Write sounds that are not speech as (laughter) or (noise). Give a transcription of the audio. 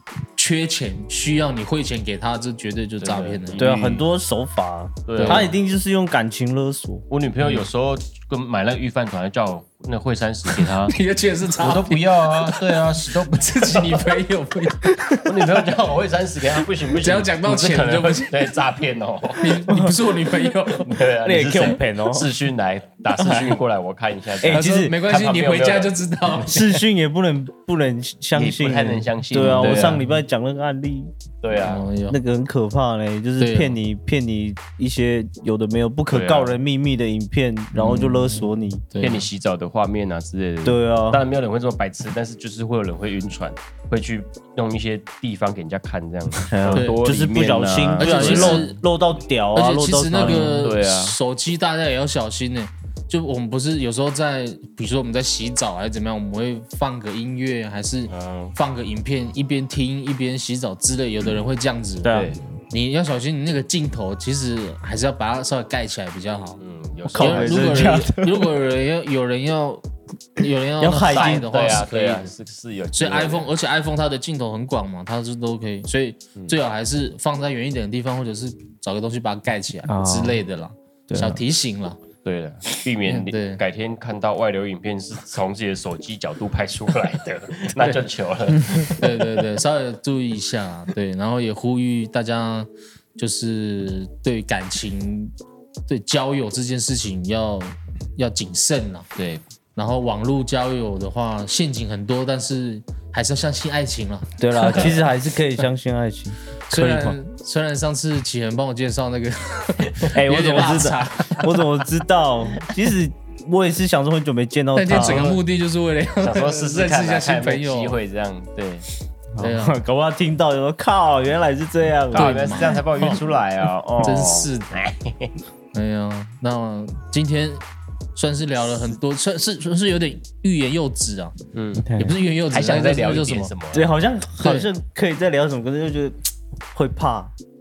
缺钱需要你汇钱给他，这绝对就诈骗了。对啊，嗯很多手法，对啊他一定就是用感情勒索。我女朋友有时候跟买那个预饭团，叫我那惠山石给她，你的钱是诈我都不要啊，对啊，死都 (laughs) 不。自己女朋友不要，我女朋友叫我惠山石给她，不行不行，只要讲到你这钱可能就不会行对诈骗哦。你你不是我女朋友。对啊，那也是谁 Q 片哦视讯来打视讯过来，我看一下。哎 (laughs) 他其说实没关系，看旁你边回有没家有就知道了。视讯也不能不能相信，也不太能相信对啊，对啊我上礼拜讲那个案例，对啊，哎呦那个很可怕嘞，就是对啊骗你骗你一些有的没有不可对啊嗯告人秘密的影片，然后就勒索你。对啊骗你洗澡的画面啊之类的。对啊当，然没有人会这么白痴，但是就是会有人会晕船，会去弄一些地方给人家看 (laughs) 这样。对耳朵里面啊啊就是不小心而不且小心其实漏漏到屌哦啊，而且漏其到实那哪里嗯个对啊手机大家也要小心呢、欸就我们不是有时候在，比如说我们在洗澡还是怎么样，我们会放个音乐，还是嗯放个影片，一边听一边洗澡之类。有的人会这样子，对啊对，你要小心，你那个镜头其实还是要把它稍微盖起来比较好。嗯，有时靠候有人还如是果有这样人如果有人要有人要有人要要那害晒进的话对是啊可以对的啊，是是有机所会以的。 iPhone，而且 iPhone 它的镜头很广嘛，它是都可以，所以嗯最好还是放在远一点的地方，或者是找个东西把它盖起来哦之类的啦。啊小提醒啦，对了，避免嗯对改天看到外流影片是从自己的手机角度拍出来 (laughs) 的，那就糗了。对对对，稍微注意一下啊，对，然后也呼吁大家，就是对感情、对交友这件事情要要谨慎啦。对，然后网络交友的话，陷阱很多，但是还是要相信爱情啦。对啦，其实还是可以相信爱情。虽可以吗然虽然上次启恒帮我介绍那个， (laughs) 哎，有我怎点么拉知道？差，我怎么知道？其实我也是想说很久没见到但今他天，整个目的就是为了要想说试试看 (laughs) 认识一啊，下看新有朋没有机友。会这样。对，对啊，搞不 (laughs) 好听到就说靠，原来是这样。啊，原来是这样才把我约出来啊！(laughs) 哦，真是 (laughs) 的。哎呀，那今天算是聊了很多，算是算是有点欲言又止啊，嗯，也不是欲言又止，啊还想再聊那一个叫什点么什？么？对，好像好像可以再聊什么，可是又觉得会怕。